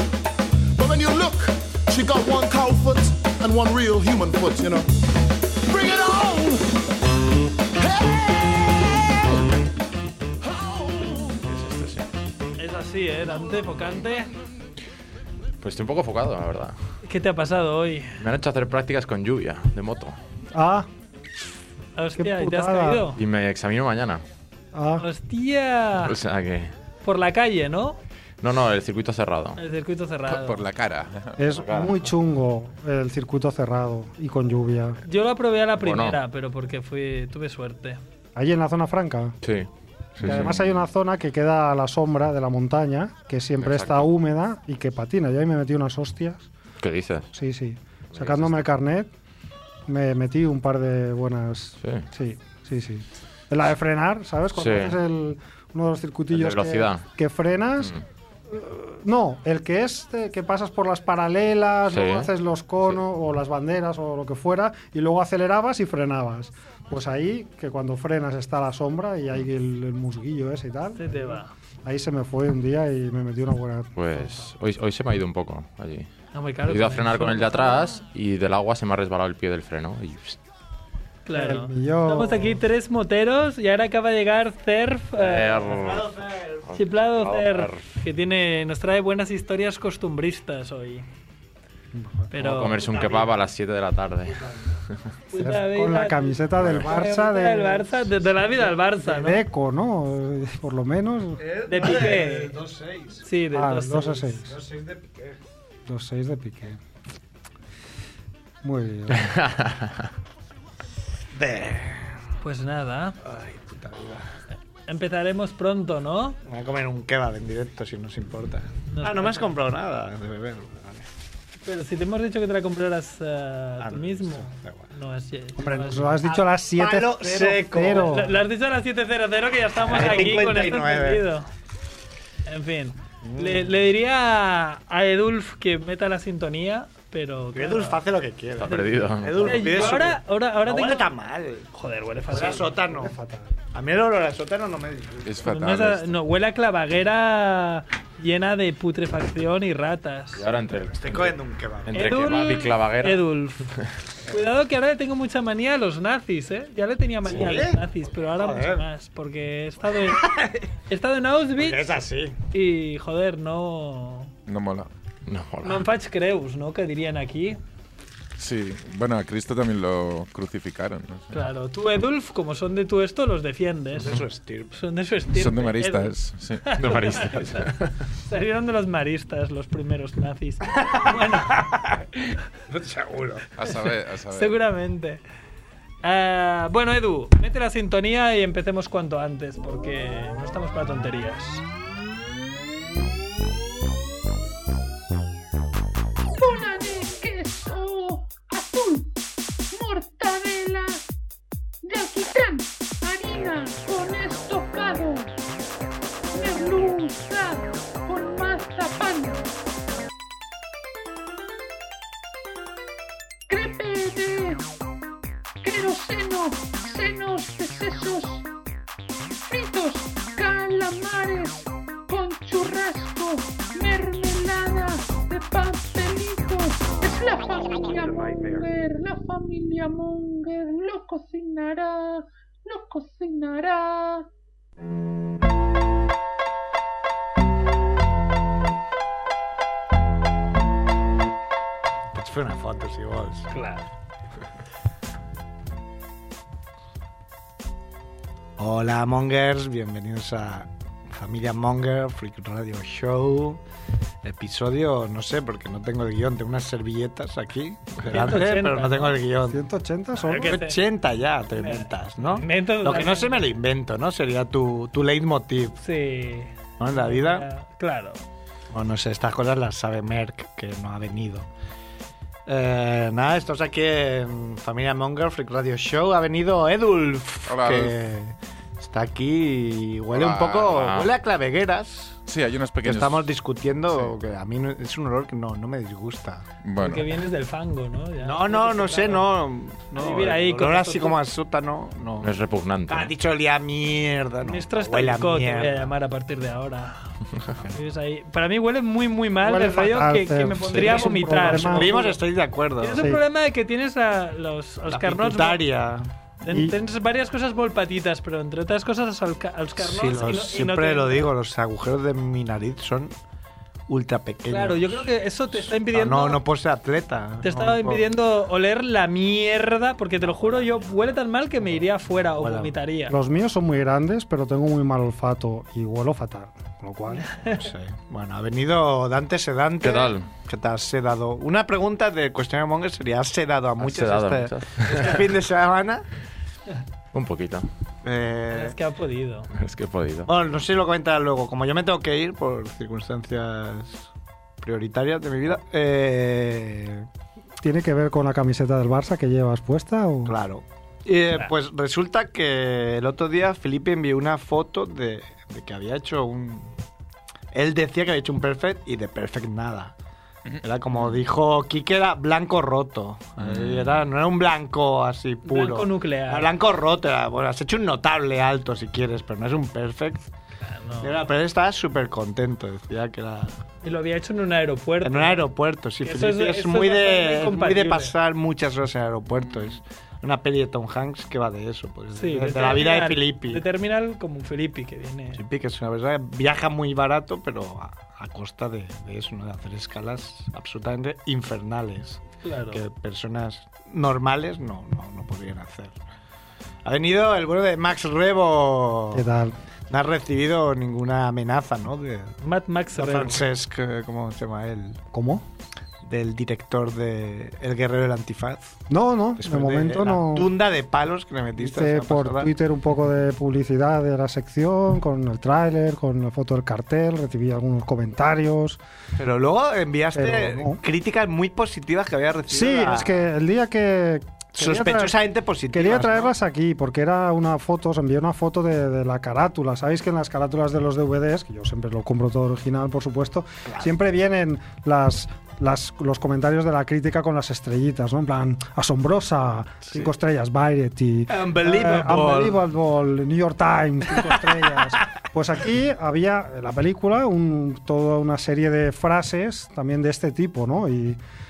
But when you look, she got one cow foot and one real human foot, you know. Bring it on! Hey! Oh! Es esto, sí. Es así, ¿eh? Dante, Pocante. Pues estoy un poco enfocado, la verdad. ¿Qué te ha pasado hoy? Me han hecho hacer prácticas con lluvia de moto. Ah, Hostia, Qué ¿y te has putada. caído? Y me examino mañana. ah. Hostia. O sea que. Por la calle, ¿no? No, no, el circuito cerrado. El circuito cerrado. Por la cara. Es muy chungo el circuito cerrado y con lluvia. Yo la probé a la Bueno. primera, pero porque fui tuve suerte. Allí en la zona franca. Sí. sí, Y además sí. hay una zona que queda a la sombra de la montaña, que siempre está húmeda y que patina. Yo ahí me metí unas hostias. ¿Qué dices? Sí, sí. Sacándome el carnet, me metí un par de buenas. Sí. Sí, sí, sí. En La de frenar, ¿sabes? Cuando Sí. haces el- uno de los circuitillos El de que- velocidad. Mm. Que, frenas. eh, No, el que es de- que pasas por las paralelas, Sí. luego haces los conos o las banderas o lo que fuera, y luego acelerabas y frenabas. Pues ahí, que cuando frenas está la sombra y hay el, el musguillo ese y tal. Se Este te va. Ahí se me fue un día y me metí una buena. Pues hoy, hoy se me ha ido un poco allí. Ah, muy caro. He ido a frenar con el de atrás y del agua se me ha resbalado el pie del freno. Y, pss, Claro. El millón. Estamos aquí tres moteros y ahora acaba de llegar Cerf. eh, err. Chiplado Cerf. Cerf. Que tiene, nos trae buenas historias costumbristas hoy. Pero. comerse un kebab a las 7 de la tarde. Puta vida, Con la camiseta del Barça de, eh, del Barça, de, de la vida del Barça, ¿no? de Deco, ¿no? Por lo menos. Eh, De Piqué. 2-6. Sí, de Ah, dos- 2 a 6. 2-6 de Piqué. 2 6 de Piqué. Muy bien. Pues nada. Empezaremos pronto, ¿no? Voy a comer un kebab en directo si nos importa. Nos ah, no me has comprado nada de beber. Vale. Pero si te hemos dicho que te la compraras eh, tú Ah, no, mismo. sí, da igual. No, es. Hombre, no nos es- lo has dicho a las 7. palo seco. Lo, lo has dicho a las 7.00 que ya estamos Hay aquí con este 59. encendido. En fin. Le, Mm. le diría a Edulf que meta la sintonía, pero. claro. Edulf hace lo que quiere. Está perdido. Edulf Eh, pide yo su- ahora, ahora, ahora no tengo. huele tan mal. Joder, huele Huele a fatal. sótano. A mí el olor a sótano no me disgusta. Es No, fatal. es a- esto. no, huele a clavaguera llena de putrefacción y ratas. Y ahora entre el. Estoy comiendo un kebab. Entre kebab y clavaguera. Edulf. Cuidado que ahora le tengo mucha manía a los nazis, ¿eh? Ya le tenía manía a los ¿Sí? nazis, pero ahora Joder. mucho más. Porque he estado en, he estado en Auschwitz Es así. y, joder, no... No mola. No mola. No en faig creus, ¿no? Que dirían aquí. Sí. Bueno, a Cristo también lo crucificaron. ¿no? Claro, tú, Edulf, como son de tú esto, los defiendes. Eso es estirpe. Son de su estirpe. Son de Edulf. maristas. Sí. De maristas. Salieron de los maristas los primeros nazis. bueno, Seguro. A saber, a saber. seguramente. Ah, bueno, Edu, mete la sintonía y empecemos cuanto antes, porque no estamos para tonterías. bola de queso azul, mortadela de alquitrán, harina con estocado, merluza con mazapán, crepe de queroseno, senos de sesos, fritos, calamares con churrasco, mermelada de pastelito. Es la familia Munger, la familia Munger lo cocinará, lo cocinará. Pots fer una foto si vols. Claro. Hola Mongers, bienvenidos a Familia Monger, Freak Radio Show. Episodio, no sé, porque no tengo el guión, tengo unas servilletas aquí, delante, 180, pero no tengo el guión. 180 son. que- 80 ya te inventas, ¿no? Invento Lo que no se me lo invento, ¿no? Sería tu, tu leitmotiv, Sí. ¿no? En la vida. Ah, Claro. O no sé, estas cosas las sabe Merck, que no ha venido. Eh, nada, estamos aquí en Familia Monger, Freak Radio Show. Ha venido Edulf, Hola, que está aquí y huele Hola. un poco... Huele a clavegueras. Sí, hay unos Que pequeños. estamos discutiendo que a mí no- es un olor que no, no me disgusta. Bueno, Porque vienes del fango, ¿no? Ya. No, no, no sé, no. no Vivir ahí el con olor esto así tú. como a sótano, no. No es repugnante. Ah, ¿no? dicho olía a mierda, no. Nuestro está eh, Huele a loco, te voy a mierda. llamar a partir de ahora. Vives ahí. Para mí huele muy, muy mal Huele de rollo fatal, que, que Cef. me Sí, pondría es a un vomitar. problema. Primos, Pues estoy de acuerdo. Tienes Sí. un problema de que tienes a los, los La carnots. pituitaria. Ten- Tens varias cosas volpatitas, pero entre otras cosas los carnos Sí, los- siempre lo digo, los agujeros de mi nariz son ultra pequeños. Claro, yo creo que eso te está Ah, impidiendo. no, no puedo ser atleta. Te No, estaba no puedo. impidiendo oler la mierda, porque te lo juro, yo huele tan mal que me iría afuera o Huele a- vomitaría. Los míos son muy grandes, pero tengo muy mal olfato y huelo fatal. Con lo cual, No sé. Bueno, ha venido Dante Sedante. ¿Qué tal? ¿Qué tal? ¿Has sedado? Una pregunta de Cuestionario Monger sería, ¿has sedado a muchas sedado a este, muchas? este fin de semana? Un poquito. Eh, Es que ha podido. Es que he podido. bueno, no sé si lo comentarás luego. Como yo me tengo que ir por circunstancias prioritarias de mi vida, eh, ¿tiene que ver con la camiseta del Barça que llevas puesta? O... Claro. Eh, pues resulta que el otro día Felipe envió una foto de, de que había hecho un... Él decía que había hecho un perfect y de perfect nada. Era como dijo Kike, era blanco roto. Ahí Era, no era un blanco así puro. Mm. Blanco nuclear. Era blanco roto. era, bueno, has hecho un notable alto si quieres, pero no es un perfect. Era- pero él estaba súper contento. Decía que era... Y lo había hecho en un aeropuerto. En un aeropuerto, sí. Eso Felipe es- es, eso muy, es bastante de, es muy de incompatible. pasar muchas horas en aeropuertos. Una peli de Tom Hanks que va de eso, pues, Sí, de, de la vida terminal- de De Filippi. terminal como Filippi, que viene. Filippi, que es una persona que viaja muy barato, pero a, a costa de, de eso, ¿no? de hacer escalas absolutamente infernales Claro. que personas normales no, no, no podrían hacer. Ha venido el bueno de Max Rebo. ¿Qué tal? No has recibido ninguna amenaza, ¿no? De, Mad Max Rebo. Francesc, eh, ¿cómo se llama él? ¿Cómo? del director de El Guerrero del Antifaz. No, no, de Después momento la no. Tunda de palos que le metiste. la Hice semana por pasada. Twitter un poco de publicidad de la sección, con el tráiler, con la foto del cartel, recibí algunos comentarios. Pero luego enviaste Pero no. críticas muy positivas que había recibido. Sí, la- es que el día que... quería traer- Sospechosamente positivas. Quería ¿no? traerlas aquí porque era una foto, os envié una foto de, de la carátula. Sabéis que en las carátulas de los DVDs, que yo siempre lo compro todo original, por supuesto, siempre vienen las, las, los comentarios de la crítica con las estrellitas, ¿no? En plan, asombrosa, cinco estrellas, Variety, Unbelievable. eh, Unbelievable, New York Times, cinco estrellas. Pues aquí había en la película un- toda una serie de frases también de este tipo, ¿no? Y,